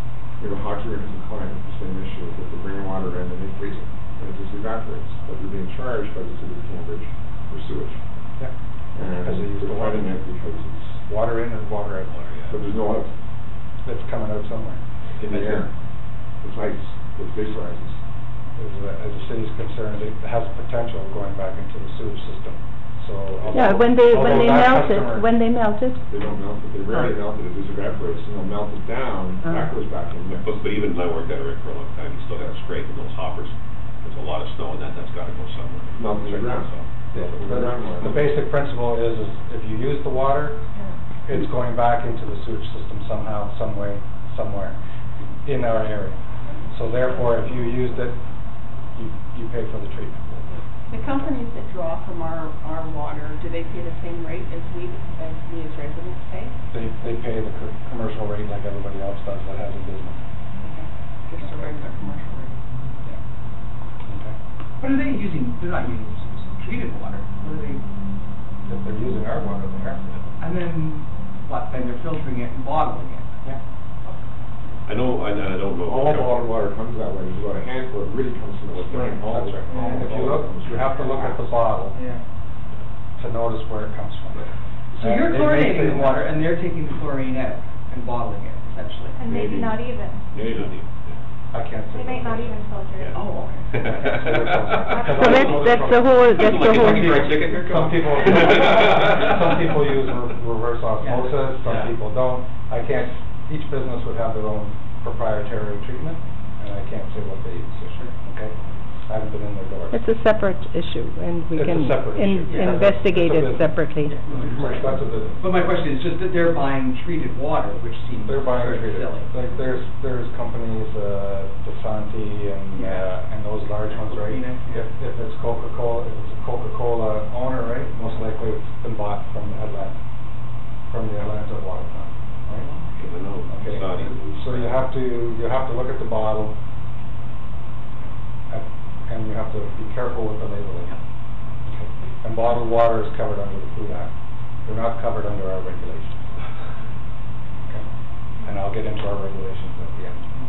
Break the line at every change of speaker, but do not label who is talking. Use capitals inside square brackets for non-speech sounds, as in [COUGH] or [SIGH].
We have a hockey rink in Klein, the same issue, that they bring water in and they freeze it, and it just evaporates, but they're being charged by the city of Cambridge for sewage.
Yeah.
And
Because they use the
they're
water.
fighting it because it's,
Water in and water out.
but there's no, out-
It's coming out somewhere.
in the air. It's ice, it vaporizes.
As, the- as the city's concerned, it has potential going back into the sewage system, so.
Yeah, when they, when they
that
melt it, when they melt it,
They don't melt it, they rarely
Oh.
melt it, it just evaporates, and they'll melt it down,
Uh.
that goes back in.
But, but even though I worked at a rig for a long time, you still gotta scrape in those hoppers. There's a lot of snow in that, that's gotta go somewhere.
Melts in the ground.
Yeah,
the
The basic principle is, is if you use the water, it's going back into the sewage system somehow, some way, somewhere in our area. So therefore, if you used it, you, you pay for the treatment.
The companies that draw from our, our water, do they pay the same rate as we, as we as residents pay?
They, they pay the co- commercial rate like everybody else does that has a business.
Just a regular commercial rate?
Okay?
What are they using? They're not using s- s- treated water. What are they,
If they're using our water, they are.
and then, what, then they're filtering it and bottling it?
Yeah.
I know, I, I don't know.
All bottled water comes that way, there's about a handful, it really comes from the what's
Right, that's right.
all-
And if you look,
comes
you have to look at the bottle
Yeah.
to notice where it comes from.
So
Uh,
you're
it may
chlorinating the water, and they're taking the chlorine out and bottling it, essentially.
And maybe
Maybe.
not even.
Yeah, you don't need,
I can't say.
They might not even filter it.
Yeah.
Oh, okay. [LAUGHS]
so that's, that's the whole, that's the
Like a
whole.
Kentucky Fried Chicken here?
Some people, [LAUGHS] some people use re- reverse osmosis, some
Yeah.
people don't. I can't, each business would have their own proprietary treatment, and I can't say what they use, okay? I haven't been in their doors.
It's a separate issue, and we
It's a
can
separate
in-
issue, yeah.
investigate
It's a
it
business.
separately.
Commercial, That's a business.
But my question is just that they're buying treated water, which seems
They're buying
sort of
treated,
silly.
like, there's, there's companies, uh, Dasani and, uh, and those large ones, right?
Phoenix,
If,
yeah.
if it's Coca-Cola, if it's a Coca-Cola owner, right, most likely it's been bought from Atlanta, from the Atlanta water plant, right? Okay, so you have to, you have to look at the bottle, and- and you have to be careful with the labeling. Okay. And bottled water is covered under the Food Act. They're not covered under our regulations. Okay. And I'll get into our regulations at the end.